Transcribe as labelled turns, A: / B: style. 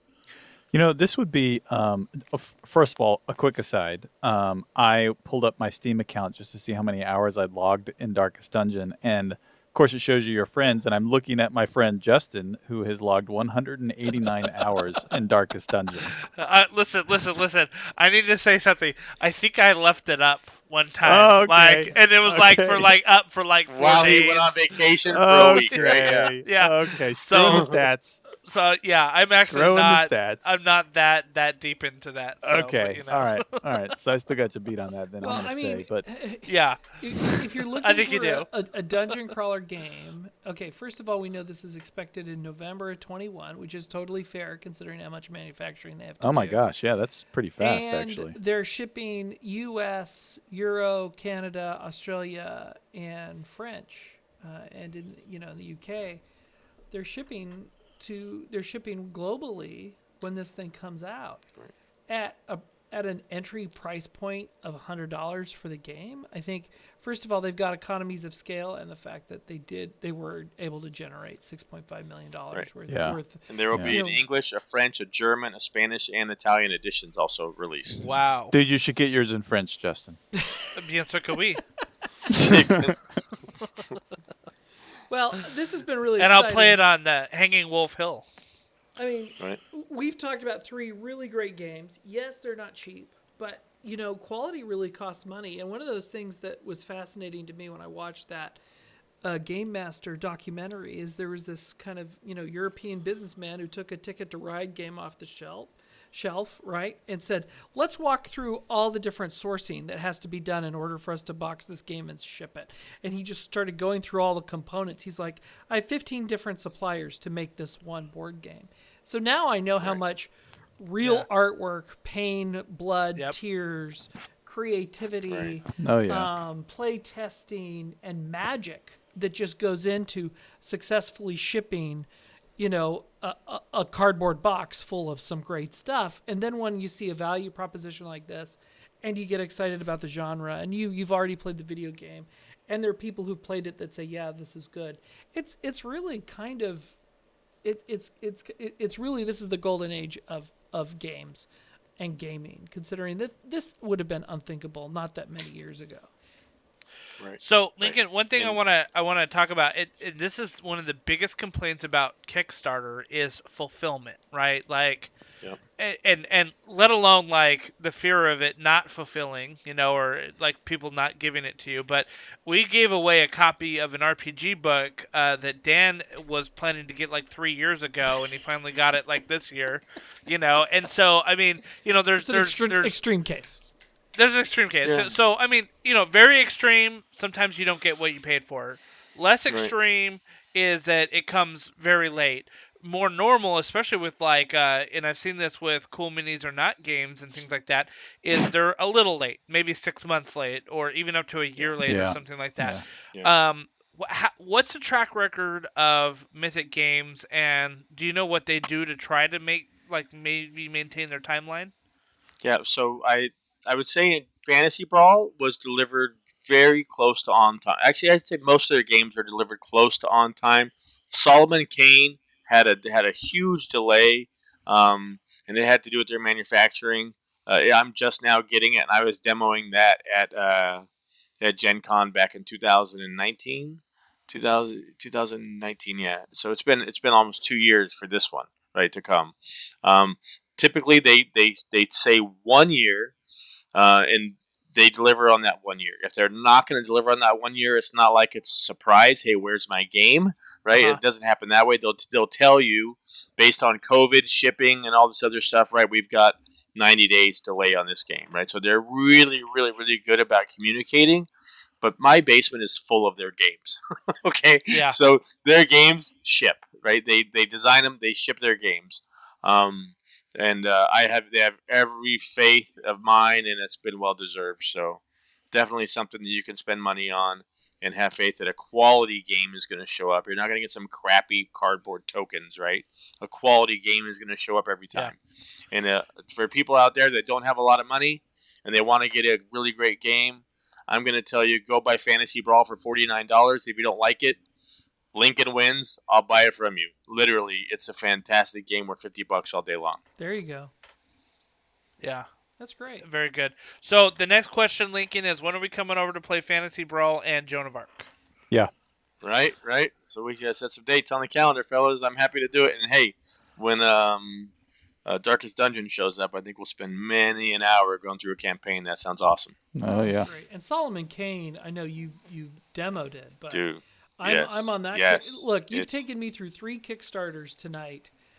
A: You know, this would be um, first of all a quick aside. Um, I pulled up my Steam account just to see how many hours I'd logged in Darkest Dungeon, and of course, it shows you your friends. And I'm looking at my friend Justin, who has logged 189 hours in Darkest Dungeon.
B: Uh, listen, listen, listen. I need to say something. I think I left it up one time, like,
A: Okay,
B: and it was like for like up for like four
C: While
B: days.
C: he went on vacation for a week, right? Yeah.
B: Yeah.
A: Okay. Screwing
B: So-
A: the stats.
B: So yeah, I'm actually
A: Throwing the
B: not.
A: stats.
B: I'm not that that deep into that. So, but,
A: okay.
B: you know.
A: All right. All right. So I still got you beat on that. Then
D: Well,
A: I'm gonna
D: I mean,
A: say, but
B: Yeah.
D: if, if you're looking
B: I think you
D: for
B: do.
D: A, a dungeon crawler game, okay, first of all, we know this is expected in November of 21, which is totally fair considering how much manufacturing they have to
A: oh my
D: do.
A: gosh, yeah, that's pretty fast
D: and
A: actually.
D: They're shipping U.S., Euro, Canada, Australia, and French, uh, and in you know in the U.K. They're shipping to they're shipping globally when this thing comes out at a at an entry price point of hundred dollars for the game. I think first of all they've got economies of scale and the fact that they did they were able to generate six point five million dollars
C: Right.
D: worth,
A: Yeah.
D: worth
C: And there will
A: Yeah.
C: be an English, a French, a German, a Spanish, and Italian editions also released.
B: Wow.
A: Dude, you should get yours in French, Justin.
B: Bien sûr que oui.
D: Well, this has been really
B: And I'll play it on the Hanging Wolf Hill.
D: I mean,
C: Right.
D: we've talked about three really great games. Yes, they're not cheap, but you know, quality really costs money. And one of those things that was fascinating to me when I watched that uh, Game Master documentary is there was this kind of you know European businessman who took a Ticket to Ride game off the shelf, shelf, right, and said, "Let's walk through all the different sourcing that has to be done in order for us to box this game and ship it." And he just started going through all the components. He's like, "I have 15 different suppliers to make this one board game." So now I know how much real
B: Yeah.
D: artwork, pain, blood,
B: Yep.
D: tears, creativity,
A: Oh yeah.
D: um, play testing and magic that just goes into successfully shipping you know a, a, cardboard box full of some great stuff. And then when you see a value proposition like this and you get excited about the genre and you you've already played the video game and there are people who've played it that say yeah this is good. It's it's really kind of it, it's it's it- it's really this is the golden age of of games and gaming considering that this would have been unthinkable not that many years ago
C: Right.
B: So Lincoln, one thing I want to I want to talk about it, it. This is one of the biggest complaints about Kickstarter is fulfillment, right? Like,
C: Yep.
B: and, and and let alone like the fear of it not fulfilling, you know, or like people not giving it to you. But we gave away a copy of an RPG book uh, that Dan was planning to get like three years ago, and he finally got it like this year, you know. And so I mean, you know, there's
D: it's an
B: there's
D: extreme,
B: there's
D: extreme case
B: there's an extreme case.
C: Yeah.
B: So, so, I mean, you know, very extreme. Sometimes you don't get what you paid for. Less
C: Right.
B: extreme is that it comes very late. More normal, especially with like, uh, and I've seen this with cool minis or not games and things like that, is they're a little late, maybe six months late, or even up to a year late, or something like that.
C: Yeah.
B: Um, wh- ha- what's the track record of Mythic Games, and do you know what they do to try to make like maybe maintain their timeline?
C: Yeah, so I I would say Fantasy Brawl was delivered very close to on time. Actually, I'd say most of their games are delivered close to on time. Solomon Kane had a had a huge delay, um, and it had to do with their manufacturing. Uh, I'm just now getting it, and I was demoing that at uh, at Gen Con back in 2019. 2000, 2019, yeah. So it's been it's been almost two years for this one, right, to come. Um, typically, they they they say one year, uh, and they deliver on that one year. If they're not going to deliver on that one year, it's not like it's a surprise. Hey, where's my game? Right?
B: Uh-huh.
C: It doesn't happen that way. They'll they'll tell you based on COVID, shipping, and all this other stuff. Right? We've got 90 days delay on this game. Right? So they're really, really, really good about communicating. But my basement is full of their games. okay.
B: Yeah.
C: So their games ship. Right? They they design them. They ship their games. Um, and uh, I have they have every faith of mine, and it's been well deserved. So definitely something that you can spend money on and have faith that a quality game is going to show up. You're not going to get some crappy cardboard tokens, right? A quality game is going to show up every
B: Yeah.
C: time. And uh, for people out there that don't have a lot of money and they want to get a really great game, I'm going to tell you go buy Fantasy Brawl for $49. If you don't like it, Lincoln wins, I'll buy it from you. Literally, it's a fantastic game worth fifty bucks all day long.
D: There you go.
B: Yeah,
D: That's great.
B: very good. So the next question, Lincoln, is when are we coming over to play Fantasy Brawl and Joan of Arc? Yeah.
C: Right, right. So we gotta set some dates on the calendar, fellas. I'm happy to do it. And hey, when um, uh, Darkest Dungeon shows up, I think we'll spend many an hour going through a campaign. That sounds awesome,
A: Oh yeah.
D: Great. And Solomon Kane, I know you you demoed it, but
C: dude.
D: I'm,
C: yes,
D: I'm on that.
C: yes,
D: Look, you've
C: it's-
D: taken me through three Kickstarters tonight,